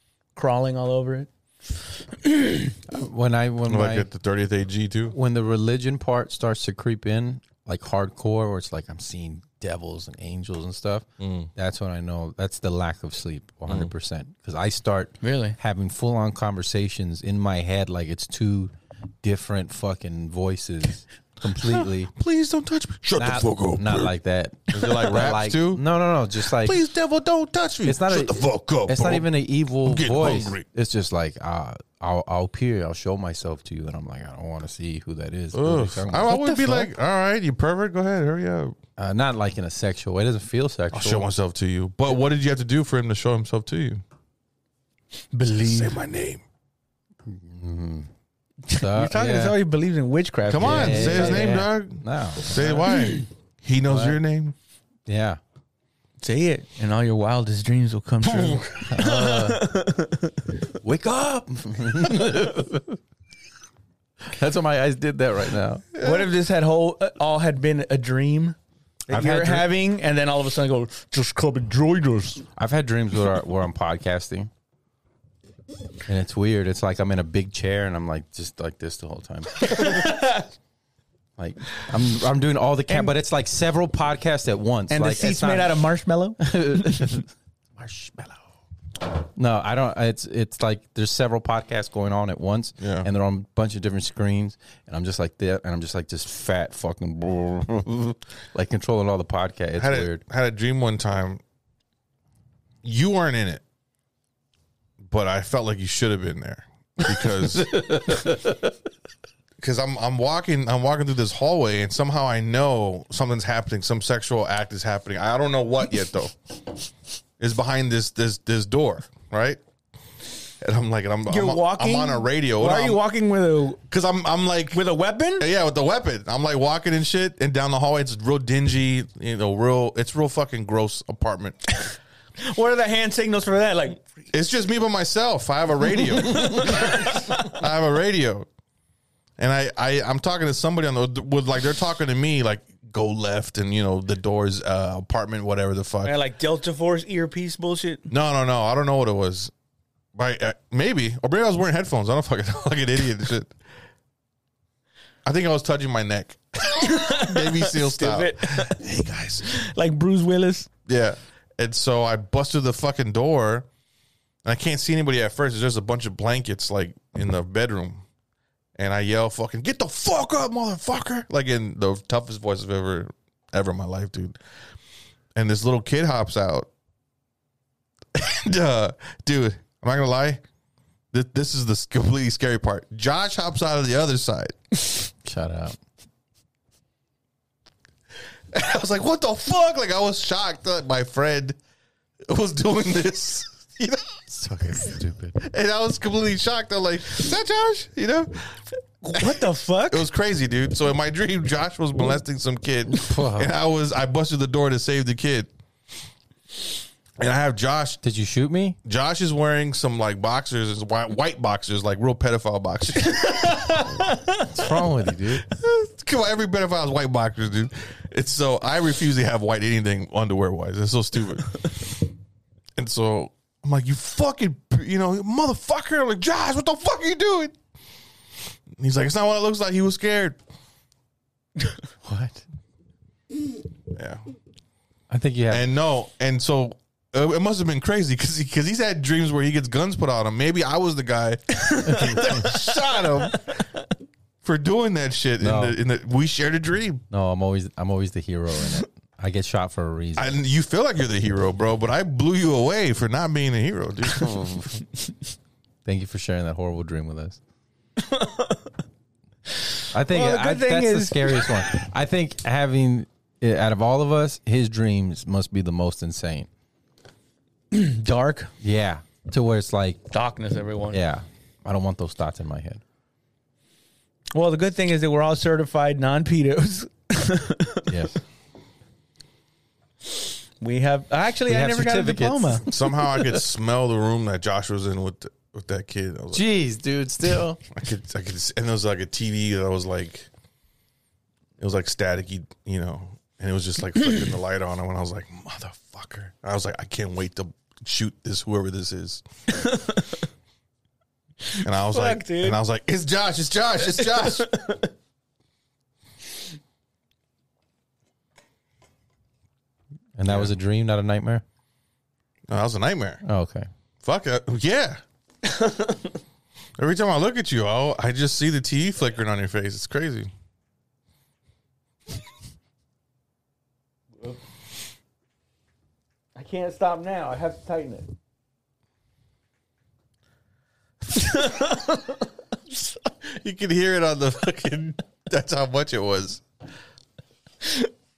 crawling all over it. When I when like my, at the 30th AG too. when the religion part starts to creep in, like hardcore, where it's like I'm seeing devils and angels and stuff, Mm. that's when I know that's the lack of sleep, 100%. Because I start Really? having full on conversations in my head, like it's two different fucking voices completely. Please don't touch me. Shut not, the fuck up. not like that. Is it like raps too? No, no, no. Just like. Please, devil, don't touch me. It's not Shut a- the fuck up. It's not bro. even an evil getting voice. hungry. It's just like uh, I'll, I'll appear, I'll show myself to you, and I'm like, I don't want to see who that is. What are you Ugh. talking I, about? I would be like, all right, you pervert. Go ahead, hurry up. Uh, not like in a sexual way. It doesn't feel sexual. I'll show myself to you. But what did you have to do for him to show himself to you? Say Believe uh, my name. So, you're talking yeah. to somebody who believes in witchcraft. Come dude. on, yeah, say his yeah, name, yeah. dog. No. Say why. He knows your name. Yeah. say it, and all your wildest dreams will come true. Wake up. That's what my eyes did that right now. What if this had whole uh, all had been a dream that I've you're had dr- having, and then all of a sudden go just come and join us? I've had dreams where, I- where I'm podcasting. And it's weird. It's like I'm in a big chair and I'm like just like this the whole time. like I'm I'm doing all the cat, but it's like several podcasts at once. And like, the seats it's not- made out of marshmallow. marshmallow. No, I don't. It's it's like there's several podcasts going on at once, Yeah. and they're on a bunch of different screens, and I'm just like that, and I'm just like this fat fucking like controlling all the podcast. It's Had a, weird. had a dream one time. You weren't in it, but I felt like you should have been there because because I'm I'm walking I'm walking through this hallway and somehow I know something's happening. Some sexual act is happening. I don't know what yet though. Is behind this this this door, right? And I'm like, and I'm You're I'm, walking. I'm on a radio. Why are you walking with a Because I'm I'm like with a weapon? Yeah, yeah, with the weapon. I'm like walking and shit, and down the hallway, it's real dingy, you know, real. It's real fucking gross apartment. What are the hand signals for that? Like, It's just me by myself. I have a radio. I have a radio, and I, I I'm talking to somebody on the with like they're talking to me like go left and you know the doors uh, apartment whatever the fuck. and like Delta Force earpiece bullshit. No, no, no. I don't know what it was. Right, uh, maybe or maybe I was wearing headphones. I don't fucking know, like an idiot and shit. I think I was touching my neck. Baby seal style. Stupid. Hey guys, like Bruce Willis. yeah. And so I busted the fucking door, and I can't see anybody at first. There's just a bunch of blankets like in the bedroom, and I yell, "Fucking get the fuck up, motherfucker!" Like in the toughest voice I've ever, ever in my life, dude. And this little kid hops out. and, uh, dude, I'm not gonna lie. This, this is the s- completely scary part. Josh hops out of the other side. Shout out. I was like, "What the fuck?" Like I was shocked that my friend was doing this. You know. Fucking stupid. and I was completely shocked. I'm like, is that Josh? You know, What the fuck? it was crazy, dude. So in my dream, Josh was molesting some kid, Wow. and I was I busted the door to save the kid. And I have Josh. Did you shoot me? Josh is wearing some like boxers, it's white, white boxers, like real pedophile boxers. What's wrong with you, dude? Come on, every pedophile is white boxers, dude. It's so I refuse to have white anything underwear wise. It's so stupid. and so I'm like, you fucking, you know, motherfucker. I'm like, Josh, what the fuck are you doing? And he's like, it's not what it looks like. He was scared. What? Yeah. I think you had. And no, and so uh, it must have been crazy because because he's had dreams where he gets guns put on him. Maybe I was the guy that shot him for doing that shit. No. In the, in the, we shared a dream, no, I'm always I'm always the hero in it. I get shot for a reason. and you feel like you're the hero, bro. But I blew you away for not being a hero, dude. Thank you for sharing that horrible dream with us. I think Well, the I- good thing that's the is- scariest one. I think having eh, out of all of us, his dreams must be the most insane. Dark Yeah, to where it's like, darkness, everyone. yeah, I don't want those thoughts in my head. Well, the good thing is that we're all certified non-pedos. Yes, We have actually, We I have never got a certificates. diploma. Somehow I could smell the room that Josh was in with the, with that kid. I was like, jeez, dude, still. I could I could, and there was like a TV that I was like, it was like staticky, you know, and it was just like flipping the light on, and when I was like, motherfucker, I was like, I can't wait to shoot this whoever this is. and I was Fuck, like, dude. and I was like, it's Josh, it's Josh, it's Josh. And that was a dream, not a nightmare. No, that was a nightmare. Oh, okay, Fuck it, yeah. Every time I look at you, I I just see the TV flickering on your face. It's crazy. I can't stop now. I have to tighten it. You can hear it on the fucking. That's how much it was.